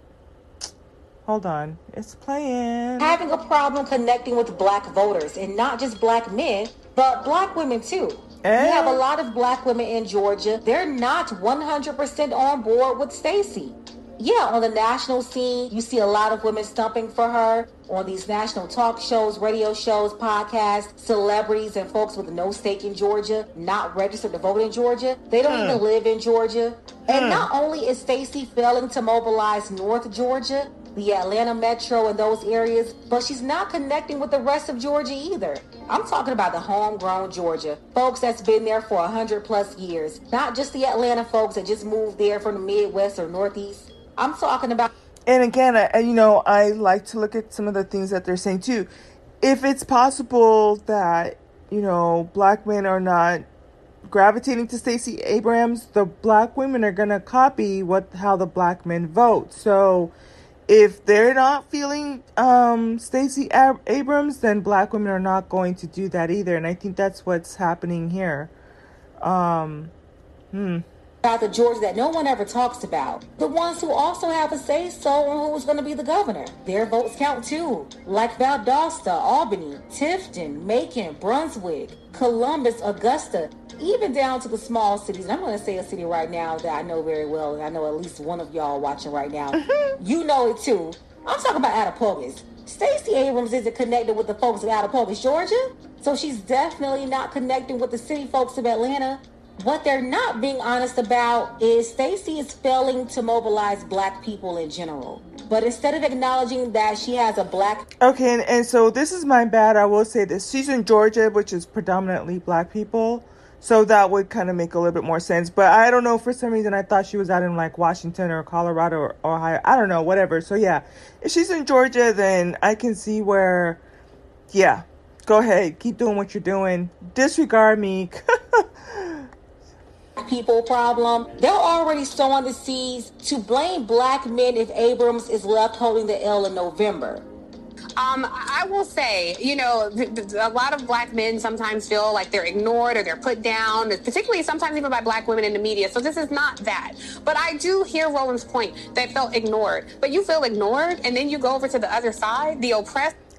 Hold on. It's playing. Having a problem connecting with black voters and not just black men but black women too and? We have a lot of black women in Georgia. They're not 100% on board with Stacey. Yeah, on the national scene, you see a lot of women stumping for her on these national talk shows, radio shows, podcasts, celebrities, and folks with no stake in Georgia, not registered to vote in Georgia. They don't hmm. even live in Georgia. And hmm. not only is Stacey failing to mobilize North Georgia, the Atlanta metro and those areas, but she's not connecting with the rest of Georgia either. I'm talking about the homegrown Georgia, folks that's been there for 100 plus years, not just the Atlanta folks that just moved there from the Midwest or Northeast. I'm talking about. And again, I, you know, I like to look at some of the things that they're saying too. If it's possible that, you know, black men are not gravitating to Stacey Abrams, the black women are going to copy what how the black men vote. So, if they're not feeling um, Stacey Ab- Abrams, then black women are not going to do that either. And I think that's what's happening here. Um, hmm. About the Georgia that no one ever talks about. The ones who also have a say so on who's going to be the governor. Their votes count too. Like Valdosta, Albany, Tifton, Macon, Brunswick, Columbus, Augusta even down to the small cities. I'm going to say a city right now that I know very well, and I know at least one of y'all watching right now. Mm-hmm. You know it too. I'm talking about Attapulgis. Stacey Abrams isn't connected with the folks of Attapulgis, Georgia, so she's definitely not connecting with the city folks of Atlanta. What they're not being honest about is Stacey is failing to mobilize black people in general. But instead of acknowledging that she has a black. Okay, and, and so this is my bad. I will say this. She's in Georgia, which is predominantly black people. So that would kind of make a little bit more sense. But I don't know, for some reason, I thought she was out in like Washington or Colorado or Ohio. I don't know, whatever. So yeah, if she's in Georgia, then I can see where, yeah, go ahead, keep doing what you're doing. Disregard me. people problem. They're already sowing the seeds to blame black men if Abrams is left holding the L in November. Um, I will say, you know, a lot of black men sometimes feel like they're ignored or they're put down, particularly sometimes even by black women in the media. So this is not that. But I do hear Roland's point that felt ignored. But you feel ignored, and then you go over to the other side, the oppressed.